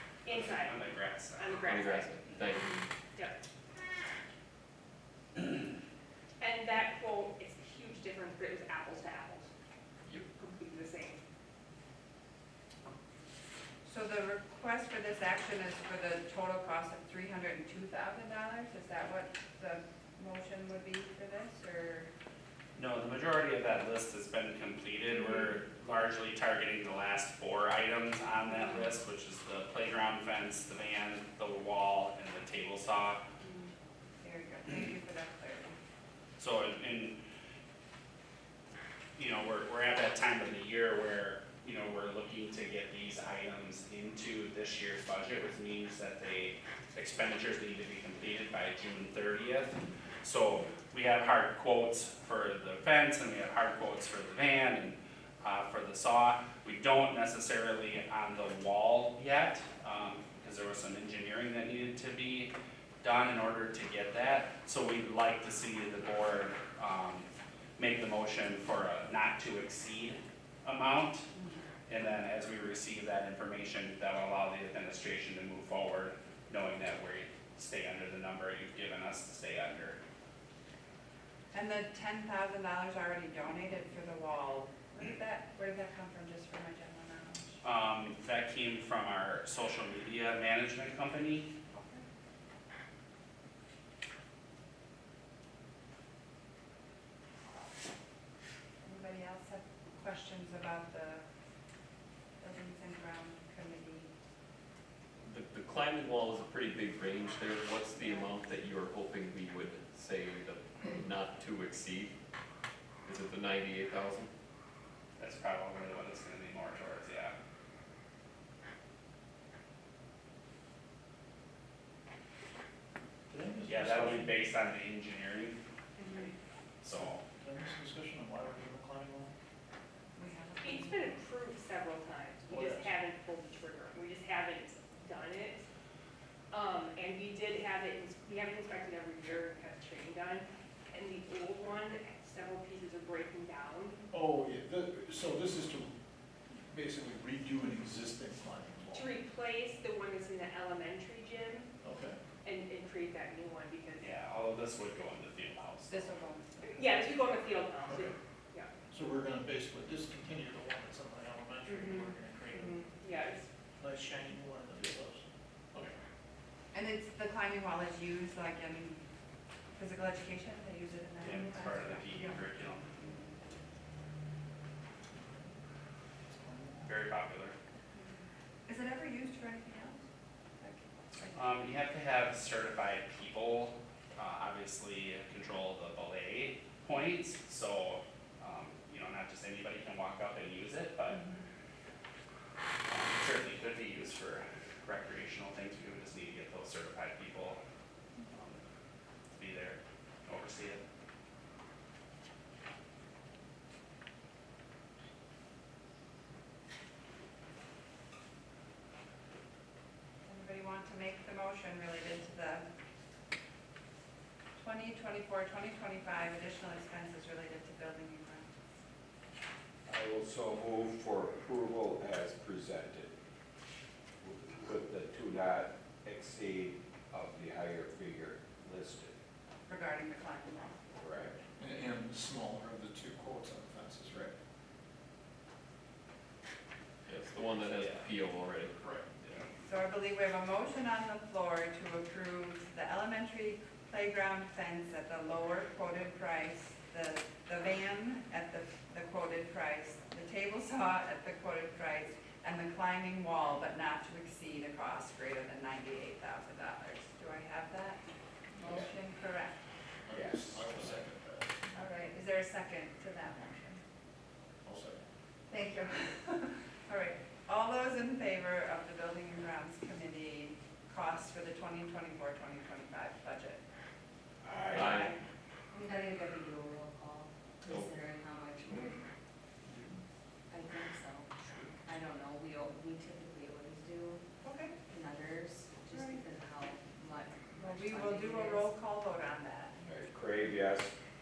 Inside, On the grass side. on the on the grass. grass? side. Thank you. Yep. And that quote, it's a huge difference, but it was apples to apples. Yep. Completely the same. So the request for this action is for the total cost of three hundred and two thousand dollars? Is that what the motion would be for this, or? No, the majority of that list has been completed. We're largely targeting the last four items on that list, which is the playground fence, the van, the wall, and the table saw. There you go, thank you for that clarity. So, in- in, you know, we're, we're at that time of the year where, you know, we're looking to get these items into this year's budget, which means that they, expenditures need to be completed by June thirtieth. So, we have hard quotes for the fence, and we have hard quotes for the van, and, uh, for the saw. We don't necessarily on the wall yet, um, because there was some engineering that needed to be done in order to get that. So we'd like to see the board um, make the motion for a not to exceed amount. And then as we receive that information, that'll allow the administration to move forward, knowing that we stay under the number you've given us to stay under. And the ten thousand dollars already donated for the wall, where did that, where did that come from, just for my general knowledge? Um, That came from our social media management company. Anybody else have questions about the buildings and ground committee? The, the climbing wall is a pretty big range there, what's the amount that you're hoping we would say the not to exceed? Is it the ninety-eight thousand? That's probably what it's gonna be more towards, yeah. Did I miss Yeah, that'll be discussion? based on the engineering, Mm-hmm. so. Did I miss discussion on why we're doing the climbing wall? We have a- It's been approved several times, Oh, we just yeah. haven't pulled the trigger, we just haven't done it. Um, and we did have it, ins- we have it inspected every year, have training done, and the old one, several pieces are breaking down. Oh, yeah, the, so this is to basically redo an existing climbing To Oh. wall? replace the one that's in the elementary gym Okay. and, and create that new one because, Yeah, all of this would go in the field house. This will go. yeah, this would go on the field now, so- Okay. yeah. So we're gonna basically discontinue the one that's in the elementary, and we're gonna create a Mhm, Yeah, it's nice shiny new one in the field house? Okay. And it's, the climbing wall is used like in physical education, they use it in that. Yeah, it's part of the E PE Yeah. curriculum, very popular. Is it ever used for anything else? Like, like- Um, you have to have certified people, uh, obviously control the belay points, so, um, you know, not just anybody can walk up and use it, but um, certainly could be used for recreational things, we would just need to get those certified people um, to be there, to oversee it. Anybody want to make the motion related to the 2024, 2025 additional expenses related to building and grounds? I will so move for approval as presented with the two not exceed of the higher figure listed, regarding the climbing wall. correct? And- And the smaller of the two quotes on the fences, right? Yes, the one that has the PO already. Right. So I believe we have a motion on the floor to approve the elementary playground fence at the lower quoted price, the, the van at the, the quoted price, the table saw at the quoted price, and the climbing wall, but not to exceed a cost greater than ninety-eight thousand dollars. Do I have that motion correct? Yes. I will second that. All right, is there a second to that motion? I'll second. Thank you. All right, all those in favor of the Building and Grounds Committee costs for the 2024-2025 budget? Aye. Aye. We gotta get a roll call, Nope. considering